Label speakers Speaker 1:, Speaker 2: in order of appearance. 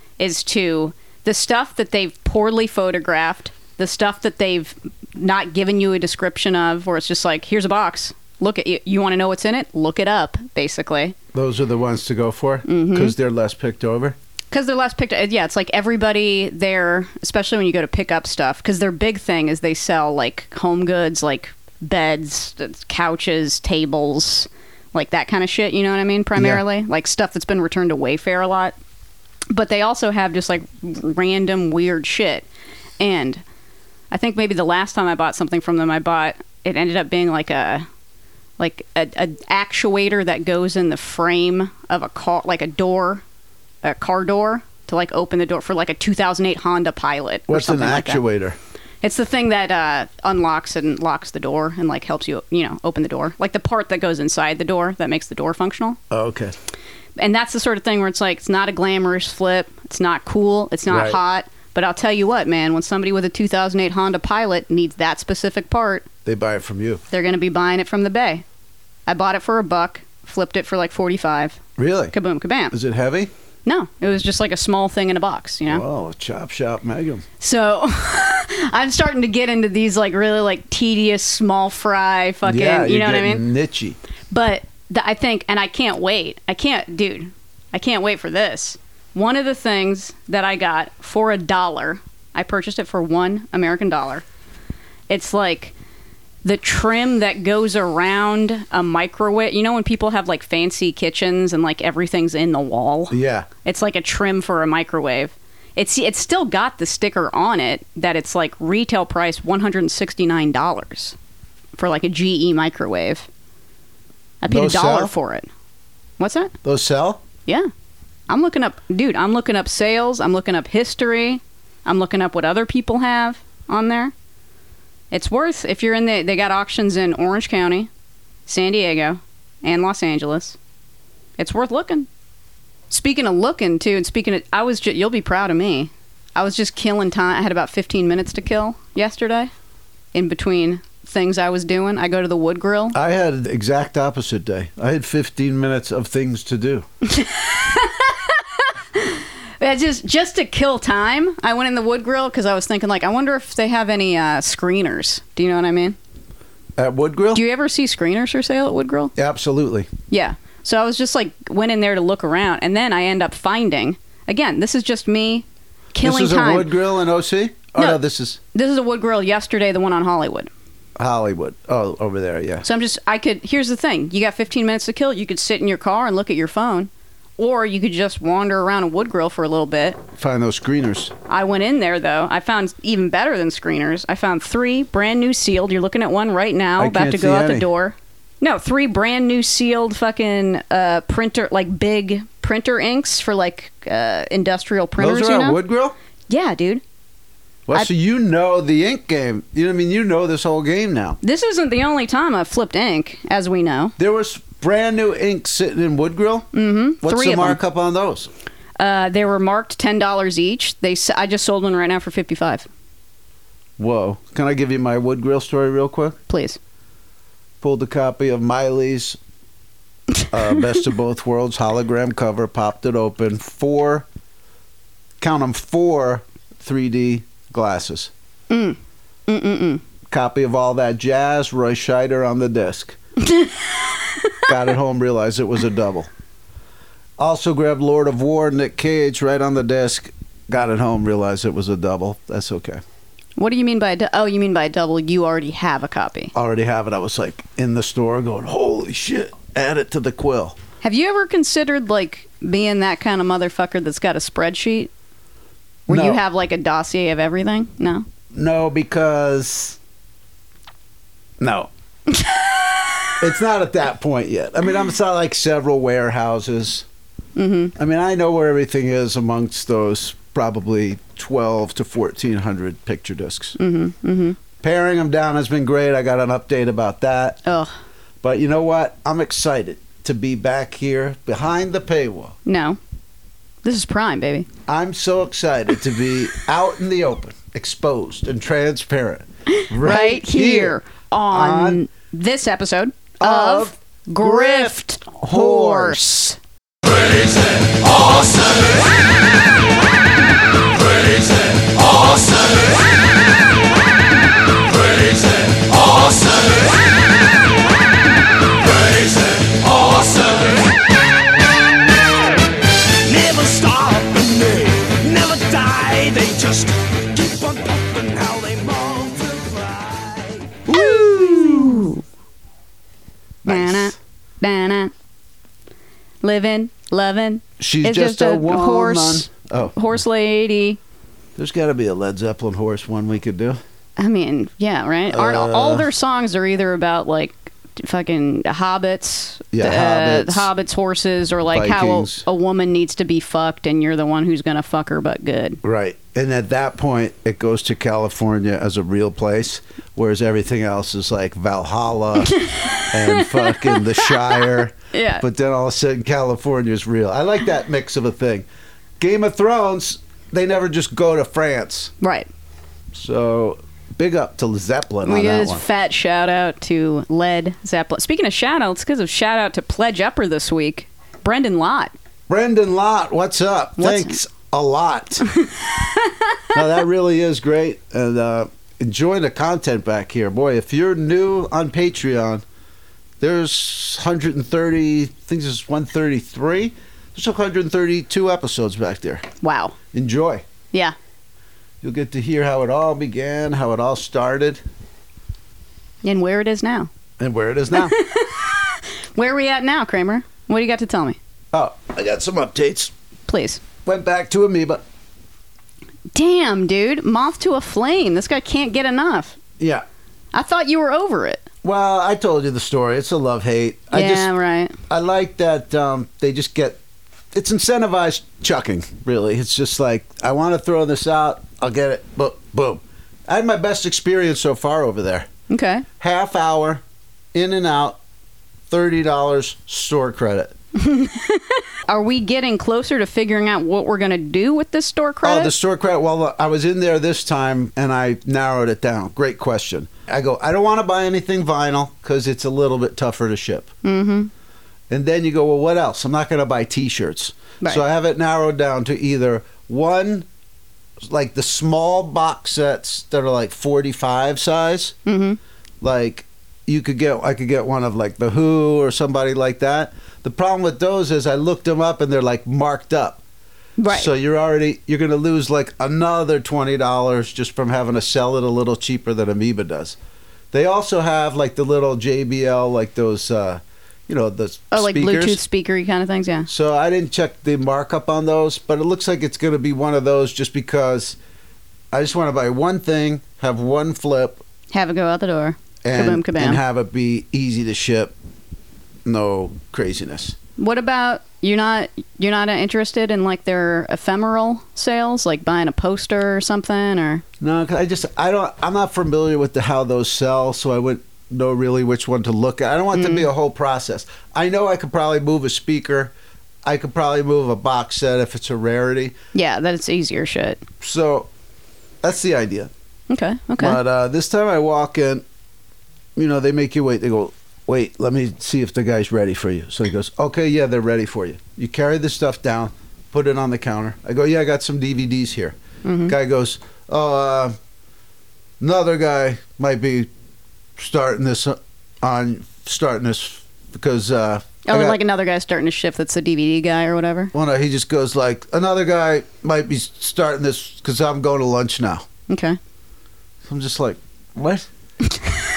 Speaker 1: is to the stuff that they've poorly photographed, the stuff that they've not given you a description of, where it's just like, here's a box. Look at you. You want to know what's in it? Look it up, basically.
Speaker 2: Those are the ones to go for because
Speaker 1: Mm-hmm.
Speaker 2: they're less picked over.
Speaker 1: Because their last picked, uh, yeah, it's like everybody there, especially when you go to pick up stuff. Because their big thing is they sell like home goods, like beds, uh, couches, tables, like that kind of shit. You know what I mean? Primarily, like stuff that's been returned to Wayfair a lot. But they also have just like random weird shit. And I think maybe the last time I bought something from them, I bought it ended up being like a like a, a actuator that goes in the frame of a car, like a door, a car door to like open the door for like a 2008 Honda Pilot or
Speaker 2: What's an
Speaker 1: something like that.
Speaker 2: actuator?
Speaker 1: It's the thing that uh, unlocks and locks the door and like helps you, you know, open the door. Like the part that goes inside the door that makes the door functional.
Speaker 2: Oh, okay.
Speaker 1: And that's the sort of thing where it's like it's not a glamorous flip, it's not cool, it's not
Speaker 2: Right.
Speaker 1: hot. But I'll tell you what, man, when somebody with a 2008 Honda Pilot needs that specific part,
Speaker 2: They buy it from you.
Speaker 1: they're going to be buying it from the bay. I bought it for a buck, flipped it for like 45.
Speaker 2: Really?
Speaker 1: Kaboom, kabam.
Speaker 2: Is it heavy?
Speaker 1: No, it was just like a small thing in a box, you know?
Speaker 2: Oh, chop shop Megan.
Speaker 1: So I'm starting to get into these like really like tedious small fry fucking,
Speaker 2: yeah,
Speaker 1: you
Speaker 2: you're
Speaker 1: know what I mean?
Speaker 2: getting Nichey.
Speaker 1: But th- I think, and I can't wait. I can't, dude. I can't wait for this. One of the things that I got for a dollar, I purchased it for one American dollar. It's like the trim that goes around a microwave. You know when people have like fancy kitchens and like everything's in the wall.
Speaker 2: Yeah.
Speaker 1: It's like a trim for a microwave. It's it's still got the sticker on it that it's like retail price one hundred and sixty nine dollars for like a GE microwave. I paid
Speaker 2: No
Speaker 1: a dollar
Speaker 2: sell?
Speaker 1: for it. What's that?
Speaker 2: Those sell?
Speaker 1: Yeah, I'm looking up, dude. I'm looking up sales. I'm looking up history. I'm looking up what other people have on there. It's worth if you're in the. They got auctions in Orange County, San Diego, and Los Angeles. It's worth looking. Speaking of looking too, and speaking of, I was. Ju- you'll be proud of me. I was just killing time. I had about 15 minutes to kill yesterday, in between things I was doing. I go to the wood grill.
Speaker 2: I had the exact opposite day. I had 15 minutes of things to do.
Speaker 1: Yeah, just just to kill time, I went in the wood grill because I was thinking like, I wonder if they have any uh, screeners. Do you know what I mean?
Speaker 2: At Wood Grill?
Speaker 1: Do you ever see screeners for sale at Wood Grill?
Speaker 2: Absolutely.
Speaker 1: Yeah. So I was just like went in there to look around, and then I end up finding again. This is just me killing
Speaker 2: this is
Speaker 1: time.
Speaker 2: a Wood Grill in OC? Oh, no.
Speaker 1: No.
Speaker 2: this is
Speaker 1: This is a wood grill yesterday, the one on Hollywood.
Speaker 2: Hollywood. Oh, over there, yeah.
Speaker 1: So I'm just I could. Here's the thing: you got 15 minutes to kill. You could sit in your car and look at your phone, Or you could just wander around a wood grill for a little bit.
Speaker 2: Find those screeners.
Speaker 1: I went in there though. I found even better than screeners. I found three brand new sealed. You're looking at one right now,
Speaker 2: I
Speaker 1: about
Speaker 2: can't
Speaker 1: to go
Speaker 2: see
Speaker 1: out
Speaker 2: any.
Speaker 1: the door. No, three brand new sealed fucking uh, printer, like big printer inks for like uh, industrial printers.
Speaker 2: those
Speaker 1: you
Speaker 2: are
Speaker 1: know?
Speaker 2: on wood grill.
Speaker 1: Yeah, dude.
Speaker 2: Well,
Speaker 1: I-
Speaker 2: so you know the ink game. You know, what I mean, you know this whole game now.
Speaker 1: This isn't the only time I've flipped ink, as we know.
Speaker 2: There was brand new ink sitting in wood grill. Mm-hmm. What's
Speaker 1: Three
Speaker 2: the
Speaker 1: of 'em.
Speaker 2: markup on those?
Speaker 1: Uh, they were marked ten dollars each. They s- I just sold one right now for fifty five.
Speaker 2: Whoa! Can I give you my wood grill story real quick?
Speaker 1: Please.
Speaker 2: Pulled a copy of Miley's uh, Best of Both Worlds hologram cover, popped it open. Four, count them four, 3D glasses.
Speaker 1: Mm. Mm mm mm.
Speaker 2: Copy of all that jazz. Roy Scheider on the disc. Got it home, realized it was a double. Also grabbed Lord of War, Nick Cage, right on the disc. Got it home, realized it was a double. That's okay.
Speaker 1: What do you mean by a du- oh? You mean by a double? You already have a copy.
Speaker 2: already have it. I was like in the store going, holy shit, add it to the quill.
Speaker 1: Have you ever considered like being that kind of motherfucker that's got a spreadsheet where
Speaker 2: No.
Speaker 1: you have like a dossier of everything? No.
Speaker 2: No, because. No. it's not at that point yet. I mean, I'm saw like several warehouses.
Speaker 1: Mm-hmm.
Speaker 2: I mean, I know where everything is amongst those probably 12 to 1400 picture discs.
Speaker 1: Mm-hmm. Mm-hmm.
Speaker 2: Pairing them down has been great. I got an update about that.
Speaker 1: Oh
Speaker 2: But you know what? I'm excited to be back here behind the paywall.
Speaker 1: no. This is prime, baby.
Speaker 2: I'm so excited to be out in the open, exposed and transparent. Right,
Speaker 1: on,
Speaker 2: on
Speaker 1: this episode
Speaker 2: of
Speaker 1: of,
Speaker 2: Grift
Speaker 1: Grift
Speaker 2: Horse.
Speaker 1: Horse.
Speaker 3: Never stop and they never die. They just keep on pumping how they multiply.
Speaker 2: Nice.
Speaker 1: Dana. Living, loving,
Speaker 2: She's
Speaker 1: It's
Speaker 2: just,
Speaker 1: just
Speaker 2: a,
Speaker 1: a
Speaker 2: woman.
Speaker 1: horse.
Speaker 2: Oh,
Speaker 1: horse lady.
Speaker 2: there's got to be a Led Zeppelin horse one we could do.
Speaker 1: I mean, yeah, right. Aren't all-
Speaker 2: Uh,
Speaker 1: all their songs are either about like fucking hobbits,
Speaker 2: Yeah,
Speaker 1: uh,
Speaker 2: hobbits,
Speaker 1: horses, or like
Speaker 2: Vikings.
Speaker 1: how a, a woman needs to be fucked, and you're the one who's gonna fuck her, but good.
Speaker 2: Right. And at that point, it goes to California as a real place, whereas everything else is like Valhalla and fucking the Shire.
Speaker 1: Yeah.
Speaker 2: But then all of a sudden, California is real. I like that mix of a thing. Game of Thrones, they never just go to France.
Speaker 1: Right.
Speaker 2: So big up to Zeppelin
Speaker 1: we
Speaker 2: on
Speaker 1: got
Speaker 2: that
Speaker 1: this
Speaker 2: one.
Speaker 1: fat shout out to Led Zeppelin. Speaking of shout outs, because of shout out to Pledge Upper this week, Brendan Lott.
Speaker 2: Brendan Lott, what's up?
Speaker 1: What's-
Speaker 2: Thanks a lot. no, that really is great. And uh, enjoy the content back here. Boy, if you're new on Patreon, there's 130, I think there's 133. There's 132 episodes back there.
Speaker 1: Wow.
Speaker 2: Enjoy.
Speaker 1: Yeah.
Speaker 2: You'll get to hear how it all began, how it all started,
Speaker 1: And where it is now.
Speaker 2: and where it is now.
Speaker 1: Where are we at now, Kramer? What do you got to tell me?
Speaker 2: oh, I got some updates.
Speaker 1: Please.
Speaker 2: Went back to Amoeba.
Speaker 1: Damn, dude. Moth to a flame. This guy can't get enough.
Speaker 2: Yeah.
Speaker 1: I thought you were over it.
Speaker 2: Well, I told you the story. It's a love hate. I
Speaker 1: yeah,
Speaker 2: just
Speaker 1: right.
Speaker 2: I like that um, they just get it's incentivized chucking. Really, it's just like I want to throw this out. I'll get it. Boom, boom. I had my best experience so far over there.
Speaker 1: Okay.
Speaker 2: Half hour, in and out, thirty dollars store credit. Oh,
Speaker 1: Are we getting closer to figuring out what we're going to do with this store credit?
Speaker 2: Oh, the store credit. Well, I was in there this time and I narrowed it down. Great question. I go, I don't want to buy anything vinyl because it's a little bit tougher to ship.
Speaker 1: Mm-hmm.
Speaker 2: And then you go, well, what else? I'm not going to buy T-shirts.
Speaker 1: Right.
Speaker 2: So I have it narrowed down to either one, like the small box sets that are like 45 size,
Speaker 1: Mm-hmm.
Speaker 2: like you could get, I could get one of like the Who or somebody like that. The problem with those is I looked them up and they're like marked up.
Speaker 1: Right.
Speaker 2: So you're already you're going to lose like another twenty dollars just from having to sell it a little cheaper than Amoeba does. They also have like the little JBL like those uh, you know, the
Speaker 1: Oh, like
Speaker 2: speakers.
Speaker 1: Bluetooth speakery kind of things. Yeah.
Speaker 2: So I didn't check the markup on those, but it looks like it's going to be one of those just because I just want to buy one thing, have one flip,
Speaker 1: Have it go out the door.
Speaker 2: and,
Speaker 1: Kaboom, kabam.
Speaker 2: and have it be easy to ship. No craziness.
Speaker 1: What about you're not you're not interested in like their ephemeral sales, like buying a poster or something, or
Speaker 2: No, 'cause I just I don't I'm not familiar with the, how those sell, so I wouldn't know really which one to look at. I don't want it to be
Speaker 1: Mm.
Speaker 2: a whole process. I know I could probably move a speaker. I could probably move a box set if it's a rarity.
Speaker 1: yeah, that it's easier shit.
Speaker 2: So that's the idea.
Speaker 1: Okay, okay.
Speaker 2: But uh, this time I walk in, you know, they make you wait. They go, wait, let me see if the guy's ready for you. So he goes, okay, yeah, they're ready for you. You carry the stuff down, put it on the counter. I go, yeah, I got some DVDs here. Guy goes, oh, uh, another guy might be starting this on starting this because uh, I
Speaker 1: oh,
Speaker 2: got-
Speaker 1: like another guy starting to shift that's a DVD guy or whatever.
Speaker 2: well, no, he just goes like another guy might be starting this because I'm going to lunch now.
Speaker 1: Okay.
Speaker 2: I'm just like, what? the,